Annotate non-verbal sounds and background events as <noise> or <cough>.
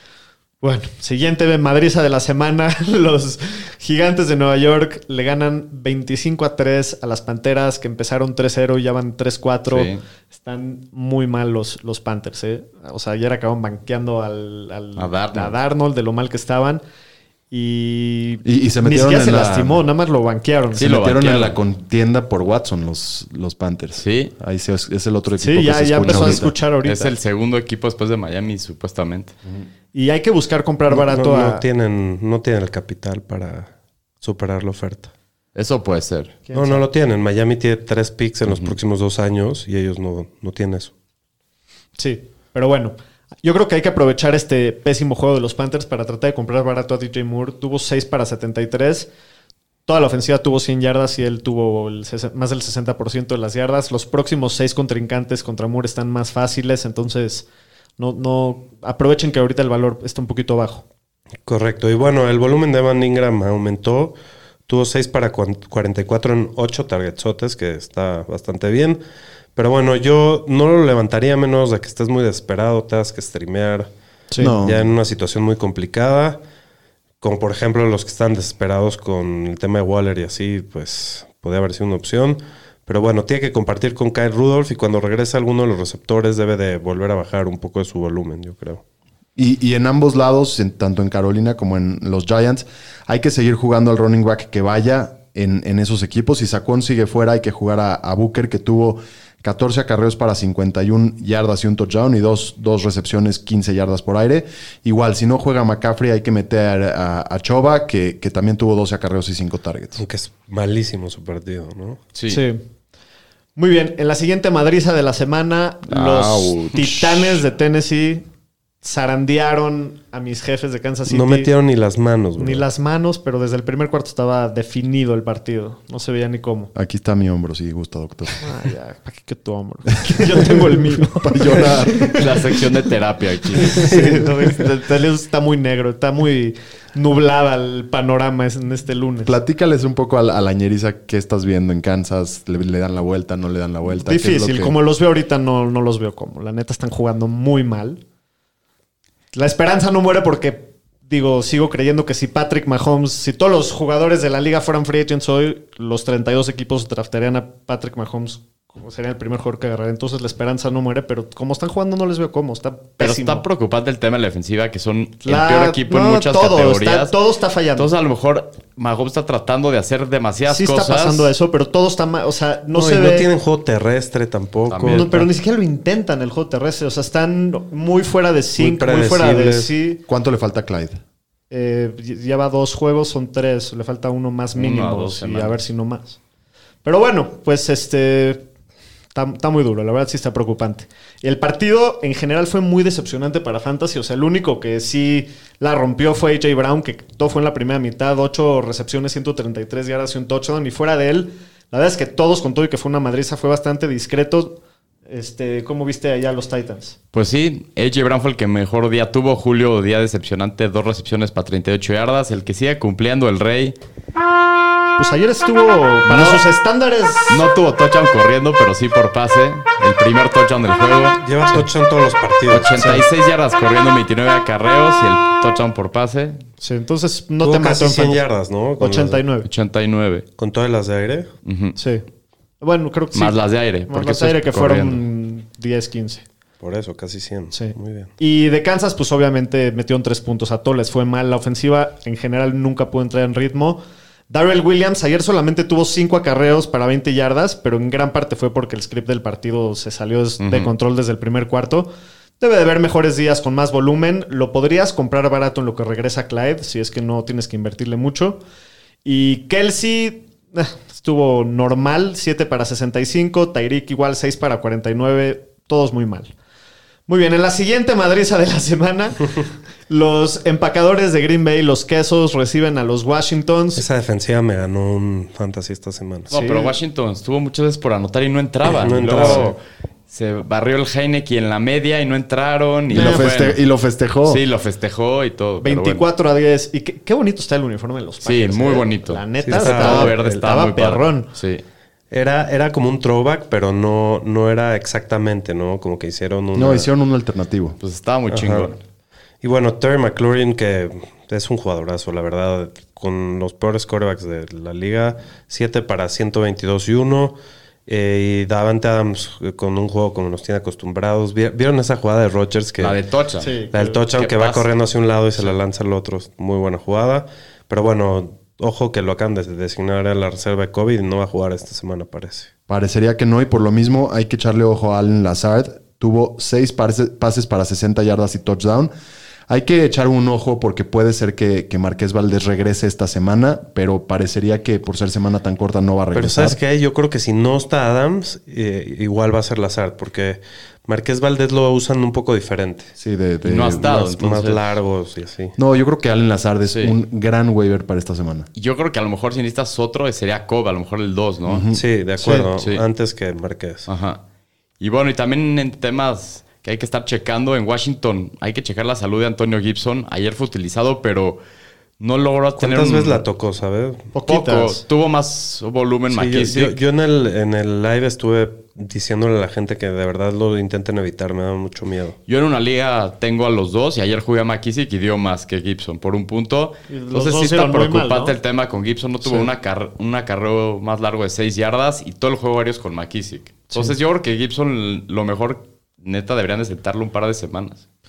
Bueno, siguiente de madriza de la semana. <laughs> Los gigantes de Nueva York le ganan 25 a 3 a las Panteras que empezaron 3-0 y ya van 3-4. Sí. Están muy mal los, los Panthers. ¿eh? O sea, ayer acaban banqueando al, al- A Darnold. a Darnold de lo mal que estaban. Y, Y- y se ni metieron siquiera en se la- lastimó, nada más lo banquearon. Sí, se lo metieron en banquearon. la contienda por Watson los, los Panthers. Sí. Ahí se- es el otro equipo Sí, que ya, se ya escucha empezó a ahorita. escuchar ahorita. Es el segundo equipo después de Miami, supuestamente. Y hay que buscar comprar No- barato no, no a... tienen, no tienen el capital para superar la oferta. Eso puede ser. ¿Quién No, no lo tienen. Miami tiene tres picks en los próximos dos años y ellos no, no tienen eso. Sí, pero bueno. Yo creo que hay que aprovechar este pésimo juego de los Panthers para tratar de comprar barato a DJ Moore. Tuvo 6 para 73. Toda la ofensiva tuvo 100 yardas y él tuvo el sesen- más del 60% de las yardas. Los próximos 6 contrincantes contra Moore están más fáciles, entonces no, no aprovechen que ahorita el valor está un poquito bajo. Correcto. Y bueno, el volumen de Evan Ingram aumentó. Tuvo 6 para cuan- 44 en 8 targetsotes, que está bastante bien. Pero bueno, yo no lo levantaría a menos de que estés muy desesperado, tengas que streamear. Sí. No. Ya en una situación muy complicada. Como por ejemplo los que están desesperados con el tema de Waller y así, pues podría haber sido una opción. Pero bueno, tiene que compartir con Kyle Rudolph y cuando regrese alguno de los receptores debe de volver a bajar un poco de su volumen, yo creo. Y, y en ambos lados, en- tanto en Carolina como en los Giants, hay que seguir jugando al running back que vaya en, en esos equipos. Si Saquon sigue fuera, hay que jugar a, a Booker, que tuvo 14 acarreos para 51 yardas y un touchdown y dos, dos recepciones, 15 yardas por aire. Igual, si no juega McCaffrey, hay que meter a, a Choba, que, que también tuvo 12 acarreos y 5 targets. Aunque es malísimo su partido, ¿no? Sí. <laughs> Sí. Muy bien, en la siguiente madriza de la semana, los Ouch. Titanes de Tennessee zarandearon a mis jefes de Kansas City. No metieron ni las manos, bro. Ni las manos, pero desde el primer cuarto estaba definido el partido. No se veía ni cómo. Aquí está mi hombro, si gusta, doctor. Ah, ya, ¿para qué que tu hombro? Yo tengo el mío. Para <laughs> llorar. La sección de terapia aquí. Sí, no, este- este- está muy negro, está muy nublada el panorama es- en este lunes. Platícales un poco a la, a la ñeriza qué estás viendo en Kansas. ¿Le, le dan la vuelta? ¿No le dan la vuelta? ¿Qué es lo Difícil. que- Como los veo ahorita, no, no los veo como. La neta, están jugando muy mal. La esperanza no muere porque, digo, sigo creyendo que si Patrick Mahomes, si todos los jugadores de la liga fueran free agents hoy, los 32 equipos draftarían a Patrick Mahomes. Como sería el primer jugador que agarraría. Entonces la esperanza no muere, pero como están jugando, no les veo cómo. Está Pero pésimo. está preocupante el tema de la ofensiva, que son La- el peor equipo no, en muchas todo, categorías. está- todo está fallando. Entonces, a lo mejor Mahomes está tratando de hacer demasiadas sí está cosas. pasando eso, pero todo está mal. O sea, no, No, se y ve. no tienen juego terrestre tampoco. También. No, pero ni siquiera lo intentan el juego terrestre. O sea, están muy fuera de sí, muy, fuera de predecibles. sí. ¿Cuánto le falta a Clyde? Eh, ll- lleva dos juegos, son tres. Le falta uno más Uno a mínimo. dos y semanas. a ver si no más. Pero bueno, pues este. Está, está muy duro, la verdad sí está preocupante. El partido en general fue muy decepcionante para Fantasy. O sea, el único que sí la rompió fue AJ Brown, que todo fue en la primera mitad, 8 recepciones, 133 yardas y un touchdown. Y fuera de él, la verdad es que todos con todo y que fue una madriza, fue bastante discreto. Este, ¿Cómo viste allá los Titans? Pues sí, AJ Brown fue el que mejor día tuvo. Julio, día decepcionante, dos recepciones para 38 yardas. El que sigue cumpliendo el rey. Pues ayer estuvo para No. sus estándares. No tuvo touchdown corriendo, pero sí por pase. El primer touchdown del juego. Lleva Ah. touchdown en todos los <laughs> partidos. 86 yardas corriendo, 29 acarreos y el touchdown por pase, Sí, entonces no Tuvo te mató casi en 100 fantasy. yardas, ¿no? Con las- 89. 89. Con todas las de aire. Sí. Bueno, creo que sí. Más las de aire, Más porque las eso de es aire que corriendo. fueron 10, 15. Por eso, casi 100. Sí. Muy bien. Y de Kansas, pues obviamente metieron tres puntos a Toles. Fue mal. La ofensiva en general nunca pudo entrar en ritmo. Darrell Williams ayer solamente tuvo cinco acarreos para 20 yardas, pero en gran parte fue porque el script del partido se salió des- de control desde el primer cuarto. Debe de haber mejores días con más volumen. Lo podrías comprar barato en lo que regresa Clyde, si es que no tienes que invertirle mucho. Y Kelsey eh, estuvo normal, 7 para 65. Tyreek igual 6 para 49. Todos muy mal. Muy bien, en la siguiente madriza de la <laughs> semana, los empacadores de Green Bay, los quesos, reciben a los Washingtons. Esa defensiva me ganó un fantasy esta semana. No, pero Washington estuvo muchas veces por anotar y no entraba. No Y entraba. Luego se barrió el Heineken en la media y no entraron. Y, Y lo, bueno, feste- y lo festejó. Sí, lo festejó y todo. pero bueno. 24 a 10. Y qué, qué bonito está el uniforme de los Sí, Packers, muy ¿eh? bonito. La neta, Sí, estaba, estaba Todo verde estaba, estaba muy padre. perrón. Sí. Era, era como un throwback, pero no, no era exactamente, ¿no? Como que hicieron un. No, hicieron un alternativo. Pues estaba muy chingón. Y bueno, Terry McLaurin, que es un jugadorazo, la verdad, con los peores quarterbacks de la liga, 7 para 122 y 1. eh, y Davante Adams eh, con un juego como nos tiene acostumbrados. Vi- ¿Vieron esa jugada de Rodgers que La de Tocha. Sí. la del touchdown ¿Qué que va pasa? corriendo hacia un lado y se la lanza al otro. Es Muy buena jugada. Pero bueno, ojo que lo acaban de designar a la reserva de COVID y no va a jugar esta semana, parece. Parecería que no, y por lo mismo hay que echarle ojo a Allen Lazard. Tuvo seis parce- pases para 60 yardas y touchdown. Hay que echar un ojo porque puede ser que, que Marqués Valdés regrese esta semana, pero parecería que por ser semana tan corta no va a Pero regresar. ¿sabes qué? Yo creo que si no está Adams, eh, igual va a ser Lazard, porque Marqués Valdés lo usan un poco diferente. Sí, de, de- No ha estado. más, entonces- más largos y así. No, yo creo que Allen Lazard es Sí. un gran waiver para esta semana. Yo creo que a lo mejor si necesitas otro, sería Cobb, a lo mejor el 2, ¿no? Sí, de acuerdo. Sí, Ah, sí. Antes que Marqués. Ajá. Y bueno, y también en temas que hay que estar checando en Washington, hay que checar la salud de Antonio Gibson. Ayer fue utilizado, pero no logró tener. ¿Cuántas un- veces la tocó, sabes? Poco. Poquitas. Tuvo más volumen Sí, yo, McKissick. yo- yo en, el, en el live estuve diciéndole a la gente que de verdad lo intenten evitar, me da mucho miedo. Yo en una liga tengo a los dos y ayer jugué a McKissick y dio más que Gibson por un punto. Y los Entonces dos sí está eran muy mal, preocupante ¿no? el tema con Gibson. No tuvo una car- un acarreo más largo de seis yardas y todo el juego varios con McKissick. Entonces yo creo que Gibson lo mejor, neta, deberían de sentarlo un par de semanas.